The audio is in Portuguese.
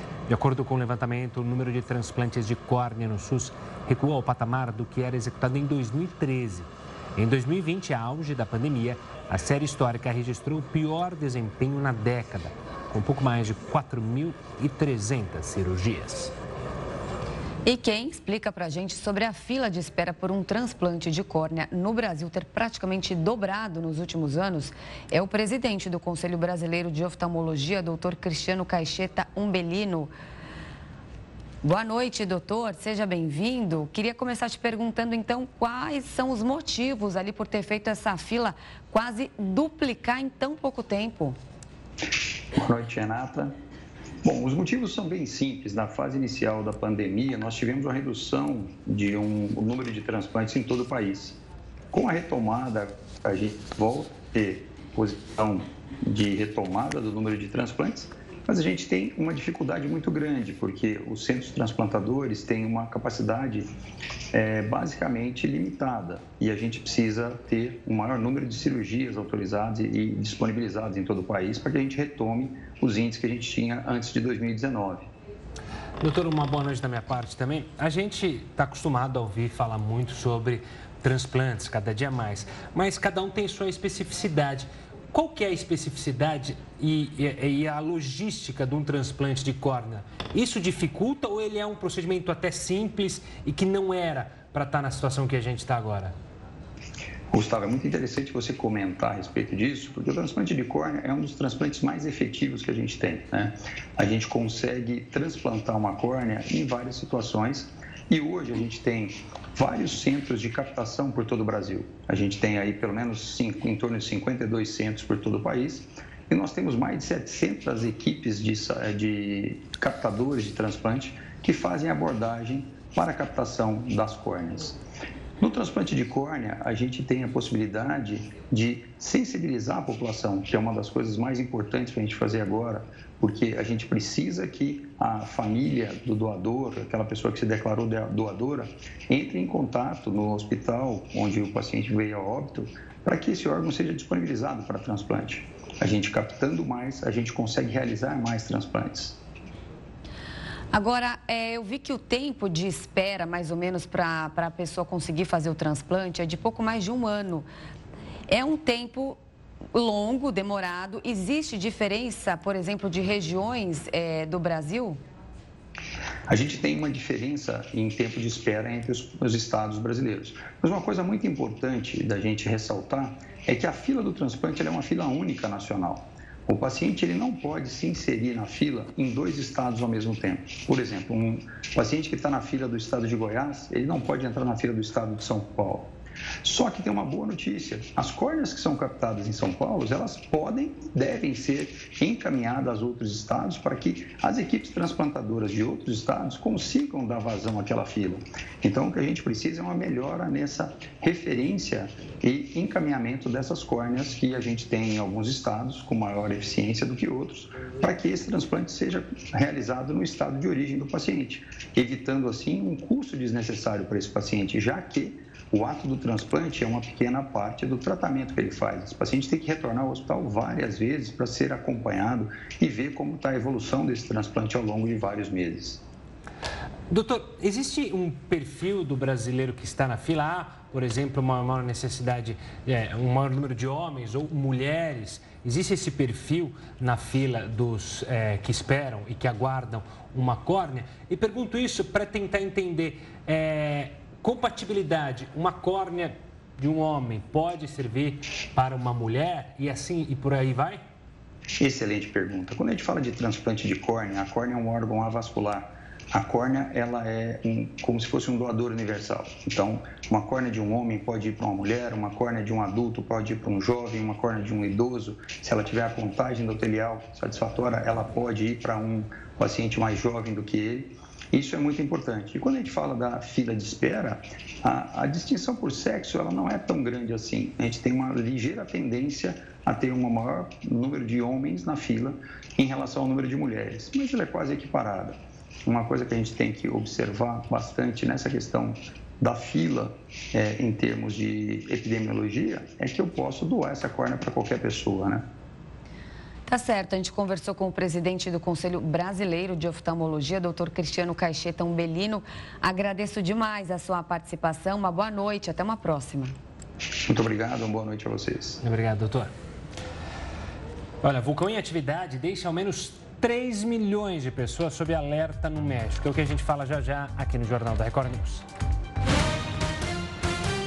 de acordo com o levantamento, o número de transplantes de córnea no SUS recuou ao patamar do que era executado em 2013. Em 2020, auge da pandemia, a série histórica registrou o pior desempenho na década, com pouco mais de 4.300 cirurgias. E quem explica para a gente sobre a fila de espera por um transplante de córnea no Brasil ter praticamente dobrado nos últimos anos é o presidente do Conselho Brasileiro de Oftalmologia, doutor Cristiano Caixeta Umbelino. Boa noite, doutor. Seja bem-vindo. Queria começar te perguntando, então, quais são os motivos ali por ter feito essa fila quase duplicar em tão pouco tempo? Boa noite, Renata. Bom, os motivos são bem simples. Na fase inicial da pandemia, nós tivemos uma redução de um, número de transplantes em todo o país. Com a retomada, a gente volta a ter posição de retomada do número de transplantes, mas a gente tem uma dificuldade muito grande, porque os centros transplantadores têm uma capacidade é, basicamente limitada e a gente precisa ter um maior número de cirurgias autorizadas e disponibilizadas em todo o país para que a gente retome os índices que a gente tinha antes de 2019. Doutor, uma boa noite da minha parte também. A gente está acostumado a ouvir falar muito sobre transplantes, cada dia mais, mas cada um tem sua especificidade. Qual que é a especificidade e, e, e, a logística de um transplante de córnea? Isso dificulta ou ele é um procedimento até simples e que não era para estar tá na situação que a gente está agora? Gustavo, é muito interessante você comentar a respeito disso, porque o transplante de córnea é um dos transplantes mais efetivos que a gente tem. Né? A gente consegue transplantar uma córnea em várias situações e hoje a gente tem vários centros de captação por todo o Brasil. A gente tem aí pelo menos cinco, em torno de 52 centros por todo o país. E nós temos mais de 700 equipes de, de captadores de transplante que fazem abordagem para a captação das córneas. No transplante de córnea, a gente tem a possibilidade de sensibilizar a população, que é uma das coisas mais importantes para a gente fazer agora, porque a gente precisa que a família do doador, aquela pessoa que se declarou doadora, entre em contato no hospital onde o paciente veio a óbito, para que esse órgão seja disponibilizado para transplante. A gente captando mais, a gente consegue realizar mais transplantes. Agora, é, eu vi que o tempo de espera, mais ou menos, para a pessoa conseguir fazer o transplante é de pouco mais de um ano. É um tempo longo, demorado. Existe diferença, por exemplo, de regiões é, do Brasil? A gente tem uma diferença em tempo de espera entre os, os, estados brasileiros. Mas uma coisa muito importante da gente ressaltar é que a fila do transplante é uma fila única nacional. O paciente ele não pode se inserir na fila em dois estados ao mesmo tempo. Por exemplo, um paciente que está na fila do estado de Goiás, ele não pode entrar na fila do estado de São Paulo. Só que tem uma boa notícia: as córneas que são captadas em São Paulo, elas podem e devem ser encaminhadas a outros estados para que as equipes transplantadoras de outros estados consigam dar vazão àquela fila. Então, o que a gente precisa é uma melhora nessa referência e encaminhamento dessas córneas que a gente tem em alguns estados com maior eficiência do que outros, para que esse transplante seja realizado no estado de origem do paciente, evitando assim um custo desnecessário para esse paciente, já que o ato do transplante é uma pequena parte do tratamento que ele faz. Esse paciente tem que retornar ao hospital várias vezes para ser acompanhado e ver como está a evolução desse transplante ao longo de vários meses. Doutor, existe um perfil do brasileiro que está na fila? Há, por exemplo, uma maior necessidade, é, um maior número de homens ou mulheres? Existe esse perfil na fila dos é, que esperam e que aguardam uma córnea? E pergunto isso para tentar entender. É, Compatibilidade, uma córnea de um homem pode servir para uma mulher e assim e por aí vai? Excelente pergunta. Quando a gente fala de transplante de córnea, a córnea é um órgão avascular. A córnea ela é um, como se fosse um doador universal. Então, uma córnea de um homem pode ir para uma mulher, uma córnea de um adulto pode ir para um jovem, uma córnea de um idoso. Se ela tiver a contagem endotelial satisfatória, ela pode ir para um paciente mais jovem do que ele. Isso é muito importante. E quando a gente fala da fila de espera, a, a, distinção por sexo ela não é tão grande assim. A gente tem uma ligeira tendência a ter um maior número de homens na fila em relação ao número de mulheres, mas ela é quase equiparada. Uma coisa que a gente tem que observar bastante nessa questão da fila é, em termos de epidemiologia é que eu posso doar essa córnea para qualquer pessoa, né? Tá certo, a gente conversou com o presidente do Conselho Brasileiro de Oftalmologia, doutor Cristiano Caixeta Umbelino. Agradeço demais a sua participação. Uma boa noite, até uma próxima. Muito obrigado, uma boa noite a vocês. Obrigado, doutor. Olha, vulcão em atividade deixa ao menos 3 milhões de pessoas sob alerta no México. É o que a gente fala já já aqui no Jornal da Record News.